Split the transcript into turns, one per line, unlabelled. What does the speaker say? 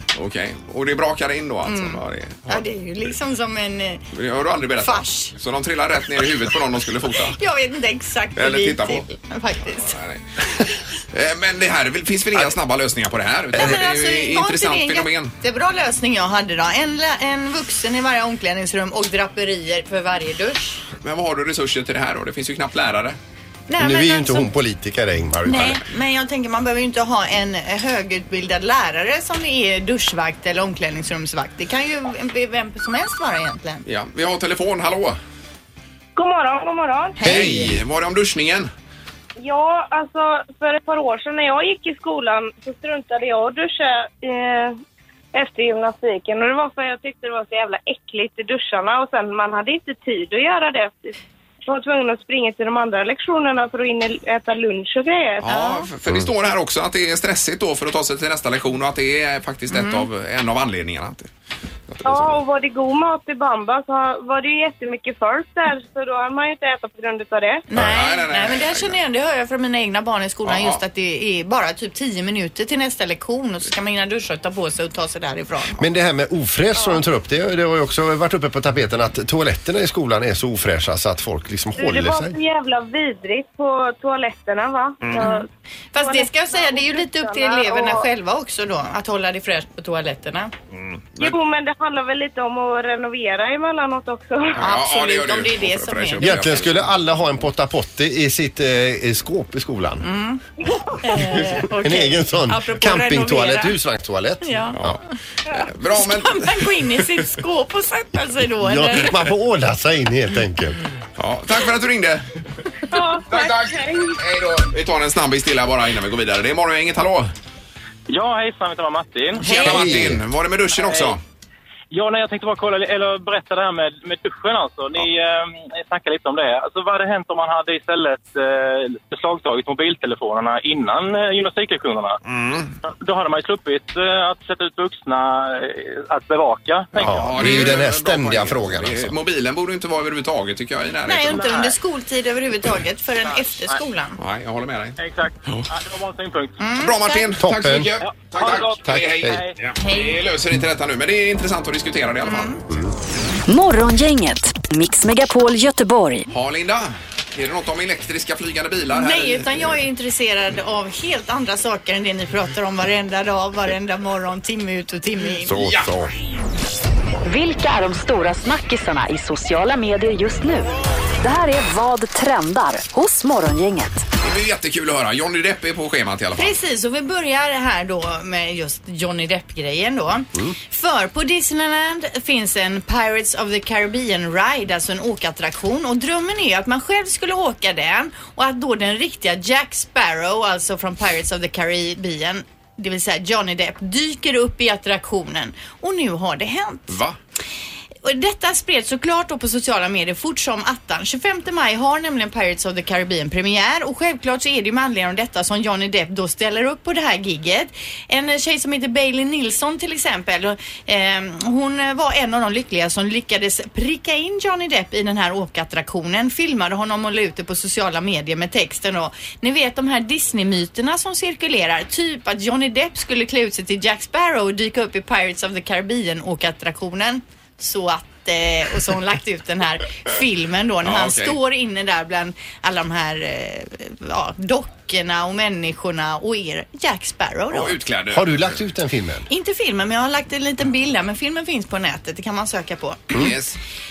Okej, och det brakade in då alltså?
Mm.
Ja, det-
Ja, det är ju liksom som en... eh,
Det har du aldrig berättat?
Fars.
Så de trillade rätt ner i huvudet på någon de skulle fota?
Jag vet inte exakt hur
Eller
det gick
titta på.
till, Faktiskt.
Eh, Men det här, det finns väl inga snabba lösningar på det här? Utan
Nej,
det
men
är
alltså,
ju ett
var inte
intressant
det en
fenomen.
jättebra lösning jag hade då? En, lä- en vuxen i varje omklädningsrum och draperier för varje dusch.
Men vad har du resurser till det här då? Det finns ju knappt lärare.
Nej, men alltså-
politiker Ingmar. utan-
Nej, men jag tänker man behöver ju inte ha en högutbildad lärare som är duschvakt eller omklädningsrumsvakt. Det kan ju vem som helst vara egentligen.
Ja, vi har telefon, hallå!
God morgon, god morgon.
Hej! Var det om duschningen?
Ja, alltså för ett par år sedan när jag gick i skolan så struntade jag att duscha eh, efter gymnastiken. Och det var för att jag tyckte det var så jävla äckligt i duscharna och sen man hade inte tid att göra det. Jag var tvungen att springa till de andra lektionerna för att in och äta lunch och grejer.
Ja, För
Mm.
det står här också att det är stressigt då för att ta sig till nästa lektion och att det är faktiskt
Mm.
ett av, en av anledningarna.
Ja, och var det god mat i Bamba så var det ju jättemycket folk där så då har man ju inte ätit på grund av det.
Nej, nej, men det här känner jag igen. Det hör jag från mina egna barn i skolan
Ja.
just att det är bara typ 10 minuter till nästa lektion och så ska man hinna duscha och ta på sig och ta sig därifrån.
Men det här med ofräsch som du tar upp, det, det har ju också varit uppe på tapeten att toaletterna i skolan är så ofräscha så att folk liksom
Du, det
håller
var så
sig.
jävla vidrigt på toaletterna va?
Mm.
Jag-
Fast det ska jag säga, det är ju lite upp till eleverna
Och-
själva också då att hålla det fräscht på toaletterna.
Jo, Mm. men det handlar väl lite om att renovera emellanåt också.
Absolut,
gör det
om
ju.
det är det som är.
Egentligen skulle alla ha en potta potti i sitt eh, i skåp i skolan.
Mm. Eh,
En
okej.
egen sån
Apropå
campingtoalett,
renovera.
husvagnstoalett.
Ja.
Bra, men...
Ska man gå in i sitt skåp och sätta sig då
Ja,
eller?
man får åla sig in helt enkelt.
Ja, tack för att du ringde!
tack, tack.
Hej då. Vi tar en snabbis till här bara innan vi går vidare. Det är morgongänget, hallå!
Ja, hejsan, heter Martin.
Tjena Martin! Var det med duschen också?
Hej. Ja, nej, jag tänkte bara kolla, eller berätta det här med, med duschen alltså. Ni eh, snackade lite om det. Alltså, vad hade hänt om man hade istället eh, beslagtagit mobiltelefonerna innan eh, gymnastiklektionerna? Då hade man ju sluppit eh, att sätta ut vuxna eh, att bevaka, tänker jag.
Ja, det är ju den här ständiga frågan alltså.
Mobilen borde inte vara överhuvudtaget tycker jag i närheten.
Nej, inte under skoltid överhuvudtaget förrän efter skolan.
Nej, jag håller med dig.
Exakt. Ja, det var bara en synpunkt.
Bra Martin!
tack.
Tack så
Toppen.
mycket!
Ja,
Tack,
ha det
tack!
gott.
Hej, hej!
Hej.
Ja, Vi löser inte detta nu, men det är intressant att diskutera det i alla fall.
Mm.
Morgongänget, Mix Megapol Göteborg.
Ja, Linda. Är det något om elektriska flygande bilar? här
Nej,
i-
utan jag är intresserad av helt andra saker än det ni pratar om varenda dag, varenda morgon, timme ut och timme in.
Ja. Vilka är de stora snackisarna i sociala medier just nu? Det här är Vad trendar hos Morgongänget.
Det blir jättekul att höra. Johnny Depp är på schemat i alla fall.
Precis, och vi börjar här då med just Johnny Depp-grejen då. För på Disneyland finns en Pirates of the Caribbean Ride, alltså en åkattraktion. Och drömmen är ju att man själv skulle åka den och att då den riktiga Jack Sparrow, alltså från Pirates of the Caribbean, det vill säga Johnny Depp, dyker upp i attraktionen. Och nu har det hänt.
Va?
Och detta spreds såklart då på sociala medier fort som attan. 25 maj har nämligen Pirates of the Caribbean premiär och självklart så är det ju med anledning av detta som Johnny Depp då ställer upp på det här gigget. En eh, tjej som heter Bailey Nilsson till exempel. eh, Hon eh, var en av de lyckliga som lyckades pricka in Johnny Depp i den här åkattraktionen, filmade honom och la ut det på sociala medier med texten då. Ni vet de här Disney-myterna som cirkulerar, typ att Johnny Depp skulle klä ut sig till Jack Sparrow och dyka upp i Pirates of the Caribbean åkattraktionen. Så att, eh, och så har hon lagt ut den här filmen då när
Ja,
han
okej.
står inne där bland alla de här eh, ja, dockorna och människorna och er Jack Sparrow då.
Har du lagt ut den filmen?
Inte filmen, men jag har lagt en liten bild där. Men filmen finns på nätet, det kan man söka på.
Mm. Yes.